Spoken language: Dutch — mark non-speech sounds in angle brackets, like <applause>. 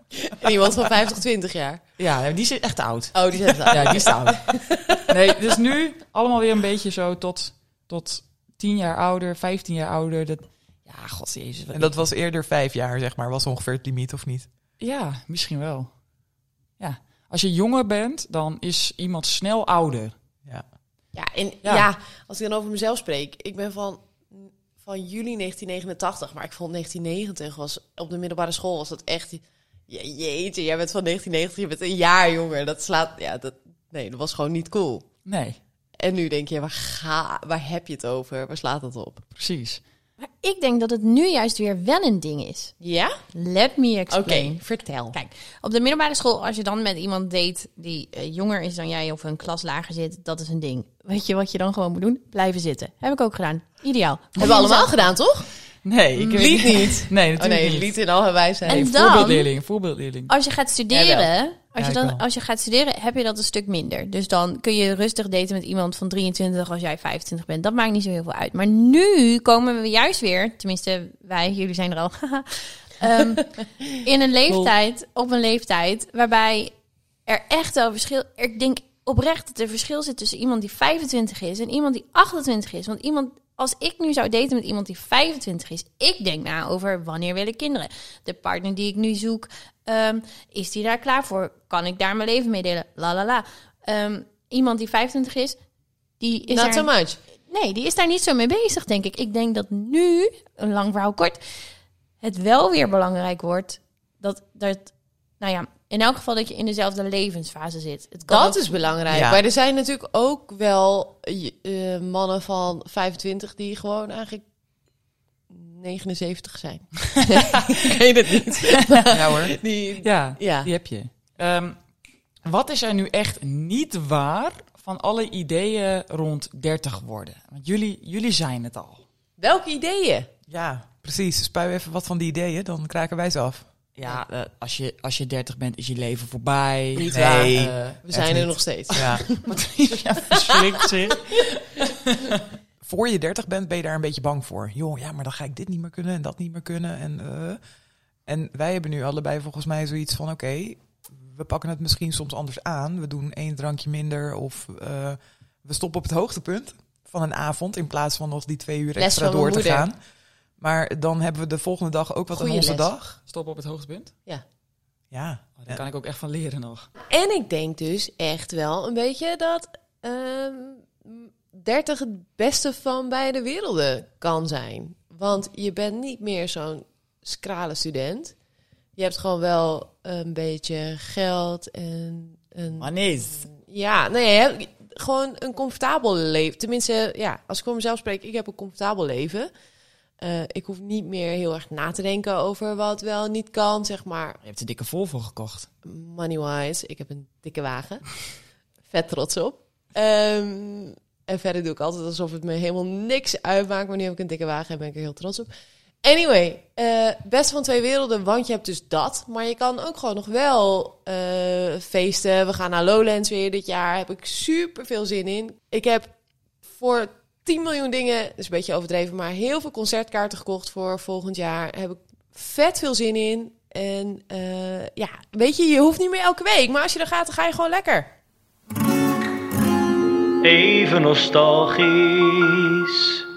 En iemand van 50, 20 jaar. Ja, die zit echt oud. Oh, die zegt <laughs> dat. Ja, die is oud. Nee, dus nu allemaal weer een beetje zo tot, tot 10-20 10 jaar ouder, 15 jaar ouder. Dat, ja, god jezus. wat- En dat was eerder vijf jaar, zeg maar, was ongeveer het limiet, of niet? Ja, misschien wel. Ja. Als je jonger bent, dan is iemand snel ouder. Ja. Ja, en Ja. ja. als ik dan over mezelf spreek, ik ben van, van juli 1989, maar ik vond 1990 was op de middelbare school was dat echt. Je, jeetje, jij bent van 1990, je bent een jaar jonger. Dat slaat. Ja, dat, nee, dat was gewoon niet cool. Nee, En nu denk je, waar, ga, waar heb je het over? Waar slaat dat op? precies. Maar ik denk dat het nu juist weer wel een ding is. Ja? Let me Oké, explain. vertel. Kijk, op de middelbare school, als je dan met iemand date die eh, jonger is dan jij of een klas lager zit, dat is een ding. Weet je wat je dan gewoon moet doen? Blijven zitten. Heb ik ook gedaan. Ideaal. hebben we allemaal gedaan, toch? Nee, ik Lied niet. Nee, Oh natuurlijk nee, niet. lied in al haar wijsheid. En Nee, dan- voorbeeldleerling, voorbeeldleerling. Als je gaat Jawel. studeren, als, Ja, je ik dan, wel. als je gaat studeren, heb je dat een stuk minder. Dus dan kun je rustig daten met iemand van 23 als jij 25 bent. Dat maakt niet zo heel veel uit. Maar nu komen we juist weer, tenminste wij, jullie zijn er al, <laughs> haha, ehm, in een leeftijd, op een leeftijd waarbij er echt wel verschil. Ik denk oprecht dat er verschil zit tussen iemand die 25 is en iemand die 28 is. Want iemand, als ik nu zou daten met iemand die 25 is, ik denk na over wanneer wil ik kinderen. De partner die ik nu zoek, ehm, is die daar klaar voor? Kan ik daar mijn leven mee delen? La la la. Ehm, iemand die 25 is, die is daar- Not so much. Nee, die is daar niet zo mee bezig, denk ik. Ik denk dat nu, een lang verhaal kort, het wel weer belangrijk wordt dat, dat nou ja, in elk geval dat je in dezelfde levensfase zit. Het kan Dat ook- is belangrijk. Ja. Maar er zijn natuurlijk ook wel eh, eh, mannen van 25 die gewoon eigenlijk 79 zijn. Ik weet het niet. <laughs> Ja hoor. Die, Ja, ja. die heb je. Ehm, wat is er nu echt niet waar van alle ideeën rond 30 worden? Want jullie, jullie zijn het al. Welke ideeën? Ja, precies. Spui even wat van die ideeën, dan kraken wij ze af. Ja, eh, als, je, als je 30 bent, is je leven voorbij. Niet Nee. waar. Hey. Eh, We zijn er niet. nog steeds. <laughs> Ja. ja, verschrikt zich. <laughs> Voor je 30 bent, ben je daar een beetje bang voor. Joh, ja, maar dan ga ik dit niet meer kunnen en dat niet meer kunnen. En, eh, en wij hebben nu allebei volgens mij zoiets van: oké, we pakken het misschien soms anders aan. We doen één drankje minder of eh, we stoppen op het hoogtepunt van een avond in plaats van nog die twee uur Les extra van mijn door te moeder. gaan. Maar dan hebben we de volgende dag ook wat Goeie aan onze les. dag. Stop op het hoogtepunt. Ja, Oh, daar kan ik ook echt van leren nog. En ik denk dus echt wel een beetje dat ehm, 30 het beste van beide werelden kan zijn. Want je bent niet meer zo'n scrale student. Je hebt gewoon wel een beetje geld en een Maar nee. ja, nou ja, je hebt gewoon een comfortabel leven. Tenminste, ja, als ik voor mezelf spreek, ik heb een comfortabel leven. Eh, ik hoef niet meer heel erg na te denken over wat wel en niet kan, zeg maar. Je hebt een dikke Volvo gekocht. Money-wise, ik heb een dikke wagen. Vet trots op. Ehm, en verder doe ik altijd alsof het me helemaal niks uitmaakt. Maar nu heb ik een dikke wagen en ben ik er heel trots op. Anyway, eh best van twee werelden, want je hebt dus dat. Maar je kan ook gewoon nog wel eh, feesten. We gaan naar Lowlands weer dit jaar. Heb ik super veel zin in. Ik heb voor 10 miljoen dingen, dat is een beetje overdreven, maar heel veel concertkaarten gekocht voor volgend jaar. Daar heb ik vet veel zin in. En eh, ja, weet je, je hoeft niet meer elke week. Maar als je er gaat, dan ga je gewoon lekker. Even nostalgisch.